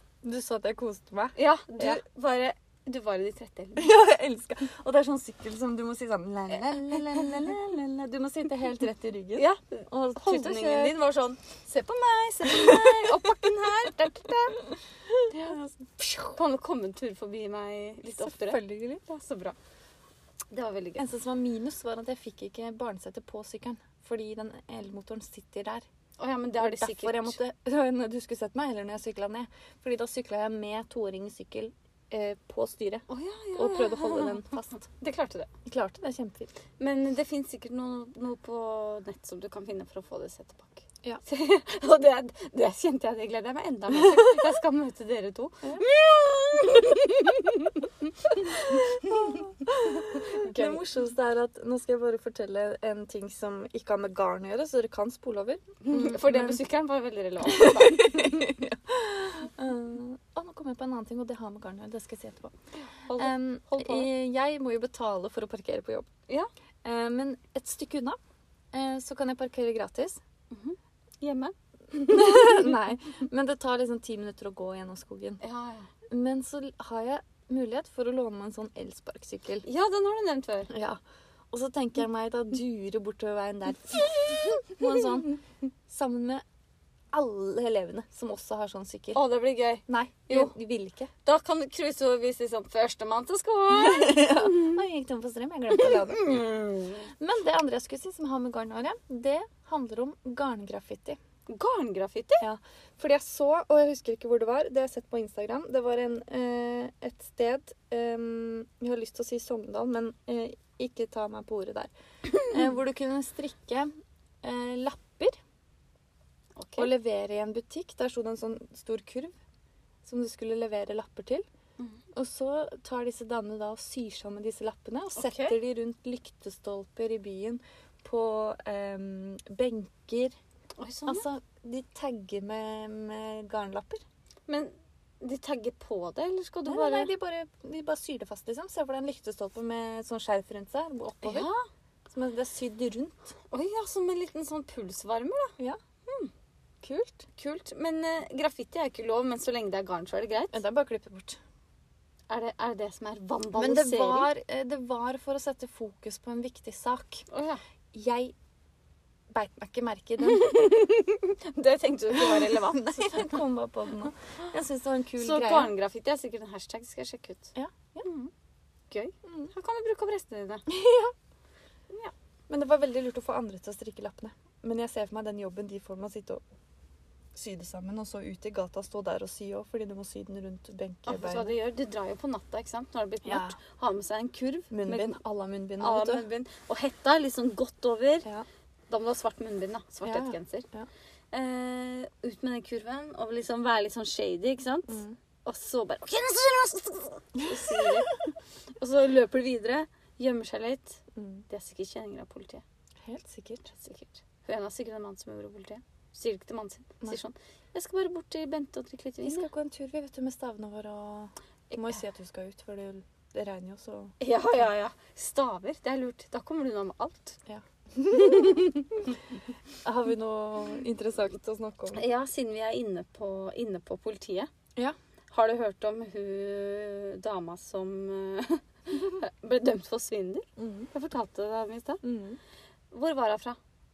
Du sa at jeg koste meg. Ja, du Ja. bare Du var i ditt rette element. Ja, jeg elsker Og det er sånn sykkel som du må si sånn la, la, la, la, la, la, la, la. Du må sitte helt rett i ryggen. Ja. Og tut og Holdningen kjør. din var sånn Se på meg, se på meg, opp bakken her. Da, da, da. Ja, Kan du komme en tur forbi meg litt oftere? altså- Selvfølgelig. Ja, så bra. Det var veldig gøy. Eneste som var minus, var at jeg fikk ikke barnesete på sykkelen. Fordi den elmotoren sitter der. Å ja, men det har de Derfor sikkert. jeg måtte Når Du skulle sett meg heller når jeg sykla ned. Fordi da sykla jeg med toåringens sykkel eh, på styret. Å, ja, ja, Og prøvde å holde ja. den fast. Det klarte du. Jeg klarte det kjempefint. Men det fins sikkert noe, noe på nett som du kan finne for å få det sett tilbake. Ja. og det, det kjente jeg, det gleder jeg meg enda mer til. Jeg skal møte dere to. Ja. Det Gøy. morsomste er at Nå skal jeg bare fortelle en ting som ikke har med garn å gjøre, så dere kan spole over. For det Men- med sykkelen var veldig relevant. da. Eh, å, nå kom jeg på en annen ting, og det har med garn å gjøre. Det skal jeg si etterpå. Hold opp. Em, Hold på. eh, jeg må jo betale for å parkere på jobb. Ja. Eh, men et stykke unna eh, så kan jeg parkere gratis. Mhm. Hjemme. Nei, men det tar liksom ti minutter å gå gjennom skogen. Ja, ja. Men så l- har jeg mulighet for å låne meg en sånn elsparkesykkel. ja, den har du nevnt før. Ja. Og så tenker jeg meg da dure bortover veien der. Noen sånn. Sammen med alle elevene som også har sånn sykkel. Å, det blir gøy. Nei, Jo. jeg vil ikke. Da kan du cruise og vise sånn førstemann til skolen. Oi, jeg gikk tom for strøm. Jeg glemte å lade. Mm. Men det andre jeg skulle si, som har med garn å gjøre, det handler om garngraffiti. Garngraffiti. Fordi jeg så, og jeg husker ikke hvor det var, det har jeg sett på Instagram Det var en, eh, et sted eh, Jeg har lyst til å si Sogndal, men eh, ikke ta meg på ordet der. Eh, hvor du kunne strikke eh, lapper Ok. og levere i en butikk. Der sto det en sånn stor kurv som du skulle levere lapper til. Mhm. Og så tar disse damene da og syr sammen disse lappene og Ok. setter de rundt lyktestolper i byen, på eh, benker Oi, sånn. ja. Altså, de tagger med, med garnlapper. Men de tagger på det, eller skal du Nei, nei, bare nei, de bare, de bare syr det fast, liksom. Se for deg en lyktestolpe med et sånn skjerf rundt seg oppover. Ja. Som er- det er sydd rundt. Oi, ja, som en liten sånn pulsvarmer, da. Kult. Kult. Men eh, graffiti er ikke lov, men så lenge det er garn, så er det greit. Ja, det er bare å klippe bort. Er det er det, det som er Men det vandalisering? var, eh, det var for å sette fokus på en viktig sak. Å, ja. Jeg beit meg ikke merke i den. Det tenkte du ikke var relevant. Nei, jeg kom bare på den nå. Jeg syns det var en kul så greie. garngraffiti er sikkert en hashtag. Skal jeg sjekke ut. Ja, ja. Mhm. Gøy. Mhm. Her kan du bruke opp restene dine. Men det var veldig lurt å få andre til å strikke lappene. Men jeg ser for meg den jobben de får med å sitte og sy det sammen, og så ut i gata stå der og sy òg, fordi du må sy den rundt Ah, vet du hva benkebein. det gjør? Du drar jo på natta, ikke sant? Nå har det blitt Ja. mørkt. Har med seg en kurv. med- Munnbind. Alle har munnbind. Ah, nå, vet du. munnbind. Og hetta er liksom godt over. Ja. Da må du ha svart munnbind. da. Svart Ja. hettegenser. Ja. Eh, ut med den kurven og liksom være litt sånn shady, ikke sant? Mm. Og så bare «Ok, nå skal vi gjøre oss!» Og sier- Og så løper du videre, gjemmer seg litt. Mm. Det er sikkert kjenninger av politiet. Helt sikkert. Helt Sikkert. Hun ene har sikkert en mann som gjorde politiet. Sier det ikke til mannen sin. Nei. Sier sånn 'Jeg skal bare bort til Bente og drikke litt Vi vin.' skal gå en tur vi vet du, med stavene våre. og Du jeg.» må jo si at du skal ut, for det, det regner jo, så Ja, ja, ja. Staver. Det er lurt. Da kommer du unna med alt. Har vi noe interessant å snakke om? Ja, siden vi er inne på, inne på politiet. Ja. Har du hørt om hun dama som eh, ble dømt for svindel? Mm. Jeg fortalte deg om i stad. Mm. Hvor var hun fra?